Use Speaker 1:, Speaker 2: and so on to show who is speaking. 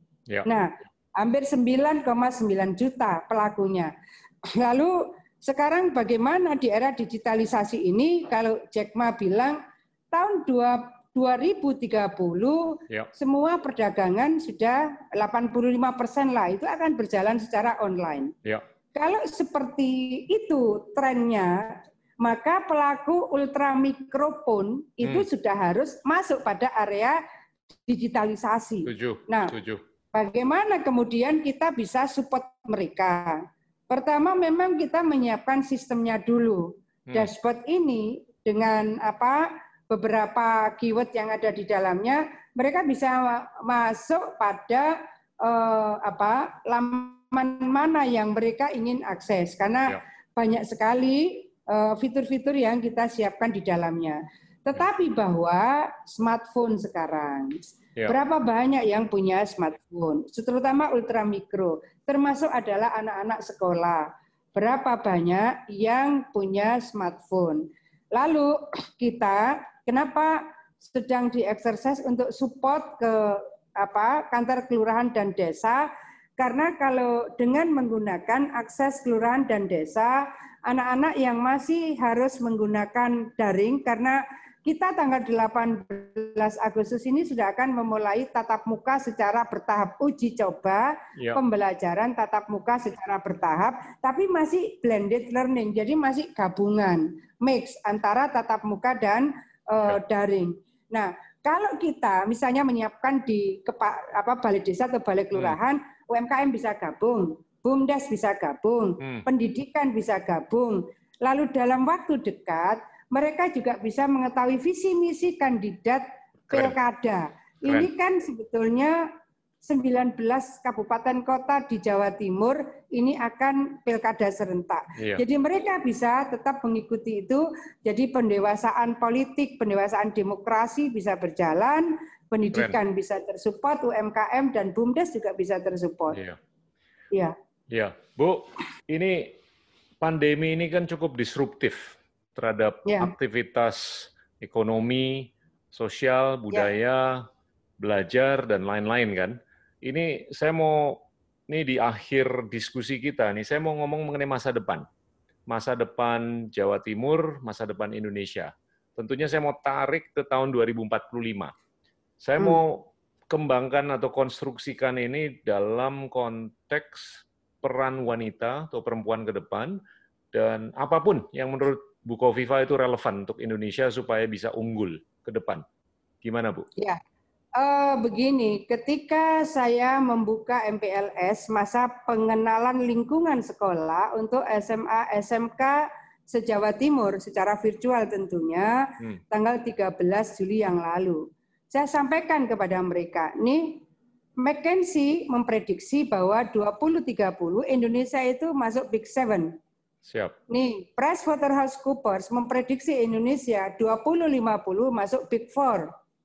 Speaker 1: Ya. Nah, hampir 9,9 juta pelakunya. Lalu sekarang bagaimana di era digitalisasi ini kalau Jack Ma bilang tahun 2030 ya. semua perdagangan sudah 85 persen lah itu akan berjalan secara online. Ya. Kalau seperti itu trennya, maka pelaku ultramikro pun itu hmm. sudah harus masuk pada area digitalisasi. Tujuh. Nah, Tujuh. bagaimana kemudian kita bisa support mereka? Pertama, memang kita menyiapkan sistemnya dulu. Hmm. Dashboard ini dengan apa beberapa keyword yang ada di dalamnya, mereka bisa masuk pada uh, apa mana yang mereka ingin akses karena ya. banyak sekali eh, fitur-fitur uh, yang kita siapkan di dalamnya. Tetapi bahwa smartphone sekarang ya. berapa banyak yang punya smartphone, terutama ultramikro, termasuk adalah anak-anak sekolah. Berapa banyak yang punya smartphone? Lalu kita kenapa sedang dieksersis untuk support ke apa kantor kelurahan dan desa karena kalau dengan menggunakan akses kelurahan dan desa, anak-anak yang masih harus menggunakan daring karena kita tanggal 18 Agustus ini sudah akan memulai tatap muka secara bertahap uji coba ya. pembelajaran tatap muka secara bertahap tapi masih blended learning jadi masih gabungan mix antara tatap muka dan uh, daring. Nah, kalau kita misalnya menyiapkan di kepa, apa balai desa atau balai kelurahan hmm UMKM bisa gabung, BUMDes bisa gabung, hmm. pendidikan bisa gabung. Lalu dalam waktu dekat mereka juga bisa mengetahui visi misi kandidat pilkada. Ini kan sebetulnya 19 kabupaten kota di Jawa Timur ini akan pilkada serentak. Iya. Jadi mereka bisa tetap mengikuti itu. Jadi pendewasaan politik, pendewasaan demokrasi bisa berjalan, pendidikan Keren. bisa tersupport, UMKM dan BUMDes juga bisa tersupport. Iya.
Speaker 2: Iya. Iya, Bu, ini pandemi ini kan cukup disruptif terhadap ya. aktivitas ekonomi, sosial, ya. budaya, ya. belajar dan lain-lain kan. Ini saya mau ini di akhir diskusi kita nih, saya mau ngomong mengenai masa depan. Masa depan Jawa Timur, masa depan Indonesia. Tentunya saya mau tarik ke tahun 2045 saya hmm. mau kembangkan atau konstruksikan ini dalam konteks peran wanita atau perempuan ke depan dan apa pun yang menurut Bu Kofifa itu relevan untuk Indonesia supaya bisa unggul ke depan. Gimana Bu?
Speaker 1: Ya, uh, begini, ketika saya membuka MPLS masa pengenalan lingkungan sekolah untuk SMA SMK se-Jawa Timur secara virtual tentunya hmm. tanggal 13 Juli yang lalu saya sampaikan kepada mereka, nih McKinsey memprediksi bahwa 2030 Indonesia itu masuk Big Seven. Siap. Nih, PricewaterhouseCoopers memprediksi Indonesia 2050 masuk Big Four.